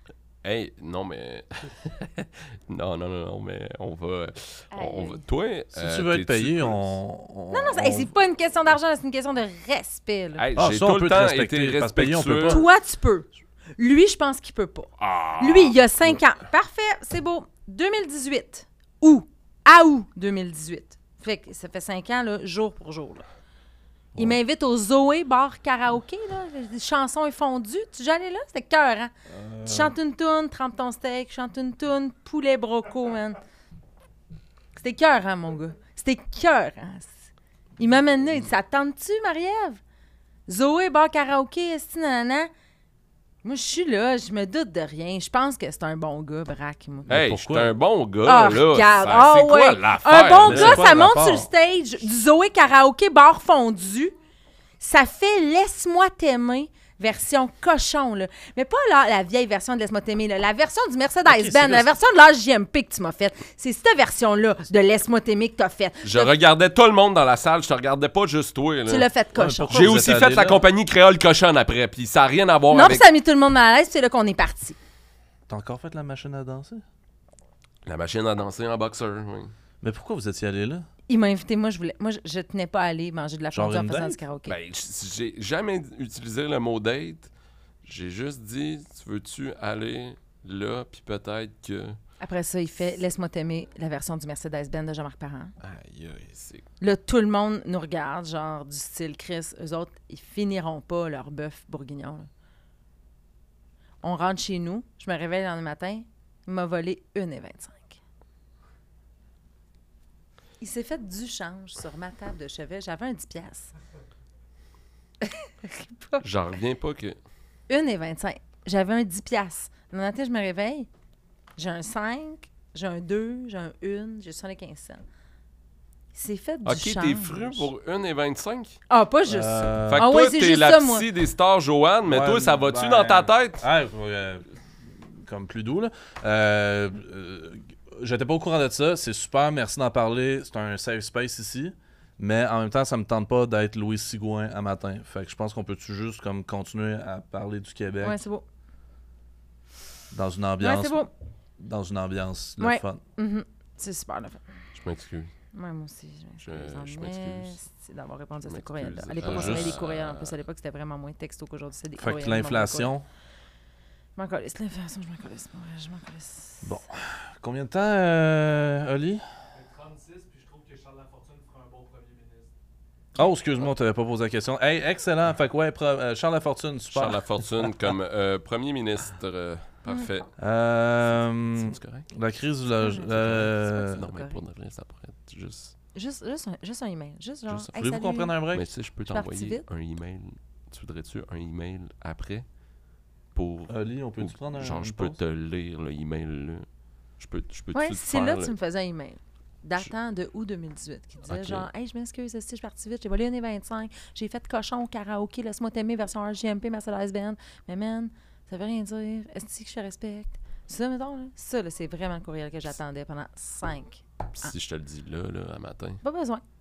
Hey, non, mais. non, non, non, non, mais on va. On, on va... Aïe. Toi. Si euh, tu veux être t'es-tu payé, plus- on, Non, non, c'est hey, c'est pas une question d'argent, c'est une question de respect. là. Hey, Ah, j'ai ça, on tout peut le te temps respecter, été parce que payer, on peut respectueux. pas. Toi, tu peux. Lui, je pense qu'il peut pas. Ah! Lui, il y a cinq ans. Parfait, c'est beau. 2018. Où? À août 2018. Fait que ça fait cinq ans, là, jour pour jour. là. Il m'invite au Zoé Bar Karaoké, là. Les chansons est fondue. Tu es déjà allé là? C'était cœur, hein? Tu chantes une toune, trempe ton steak, chante une toune, poulet broco, man. C'était cœur, hein, mon gars? C'était cœur, hein? Il m'amène là, il dit Ça te tente-tu, Marie-Ève? Zoé Bar Karaoké, esti, nanana. Moi, je suis là, je me doute de rien. Je pense que c'est un bon gars, Braque, moi. Hey, je pourquoi? suis un bon gars, Ah, là. regarde. Ça, Ah, c'est quoi ouais. l'affaire? Un bon là? là? gars, C'est quoi ça le monte rapport? sur le stage du Zoé Karaoké Bar Fondu. Ça fait Laisse-moi t'aimer version cochon, là. Mais pas là, la vieille version de Laisse-moi t'aimer, là. La version du Mercedes-Benz, Ok, c'est la là- version de l'AGMP que tu m'as faite. C'est cette version-là de Laisse-moi t'aimer que t'as faite. Je regardais tout le monde dans la salle. Je te regardais pas juste toi, là. Tu l'as faite Ouais, cochon. pourquoi J'ai vous aussi êtes fait allé la là? compagnie Créole Cochonne après. Puis ça n'a rien à voir non, puis avec. ça a mis tout le monde mal à l'aise, c'est là qu'on est parti. T'as encore fait la machine à danser? La machine à danser en boxeur. Oui. Mais pourquoi vous étiez allé là? Il m'a invité, moi, je voulais. Moi, je, je tenais pas à aller manger de la Genre fondue en une faisant date? du karaoké. Ben, j- j'ai jamais utilisé le mot date. J'ai juste dit, tu veux-tu aller là, puis peut-être que. Après ça, il fait Laisse-moi t'aimer, la version du Mercedes-Benz de Jean-Marc Parent. Aïe, aïe, c'est. Là, tout le monde nous regarde, genre du style Chris. Eux autres, ils finiront pas leur bœuf bourguignon. là. On rentre chez nous, je me réveille le lendemain matin, il m'a volé 1,25. Il s'est fait du change sur ma table de chevet. J'avais un 10$. piastres. J'en reviens pas que. 1,25. J'avais un 10$. piastres. Le lendemain matin, je me réveille, j'ai un 5, j'ai un 2, j'ai un 1, j'ai 75 cents. Il s'est fait du Ok, change. t'es fru pour 1,25? Ah, pas juste ça. Euh, Fait que Ah toi, ouais, c'est t'es juste la ça, psy moi. des stars, Joanne, mais Ouais, toi, ça va-tu ben, dans ta tête? ah, euh, comme plus doux, là. Euh, euh, J'étais pas au courant de ça. C'est super, merci d'en parler. C'est un safe space ici. Mais en même temps, ça me tente pas d'être Louis Sigouin à matin. Fait que je pense qu'on peut-tu juste comme continuer à parler du Québec Ouais, c'est beau. dans une Ouais, ambiance. c'est beau. Dans une ambiance le Ouais. fun. Mhm. C'est super le fun. Je m'excuse. Ouais, moi aussi, je, Je- je m'excuse. C'est d'avoir répondu Je à ce m'excuse. courriel-là. À Euh, l'époque, on s'en avait des juste, courriels. En euh, plus, à l'époque, c'était vraiment moins texto qu'aujourd'hui. C'est des Fait courriels. que je m'en l'inflation. colle. Je m'en colle. L'inflation, je m'en colle. Ouais, je m'en colle. Bon. Combien de temps, euh, Oli 36, puis je trouve que Charles Lafortune fera un bon premier ministre. Oh, excuse-moi, on t'avait pas posé la question. Hey, excellent. Fait que ouais, pro- euh, Charles Lafortune, super. Charles Lafortune comme euh, premier ministre. euh, parfait. Euh, C'est correct? la crise du logement. C'est Euh, correct, Non, mais correct. pour de vrai, ça pourrait être juste. Juste, juste, un, juste un email. Juste genre. Juste- hey, Voulez-vous qu'on salut. prenne un break? Mais tu sais, je peux suis partie t'envoyer vite. un email. Tu voudrais-tu un email après pour. Oli, on peut-tu ou- Euh, prendre un genre, je une peux pause? te lire le email là. Je peux, je peux Ouais, te c'est faire, là le- que tu me faisais un email. Datant de août 2018, qui disait Ok. genre, hey, je m'excuse, si je suis partie vite, j'ai volé une 25, j'ai fait cochon au karaoké, laisse-moi t'aimer, version RGMP, Mercedes-Benz. Mais man, ça veut rien dire. Est-ce que je te respecte? Ça, mettons, là, ça, là, c'est vraiment le courriel que j'attendais pendant cinq. Si je te le dis là, là, à matin. Pas besoin.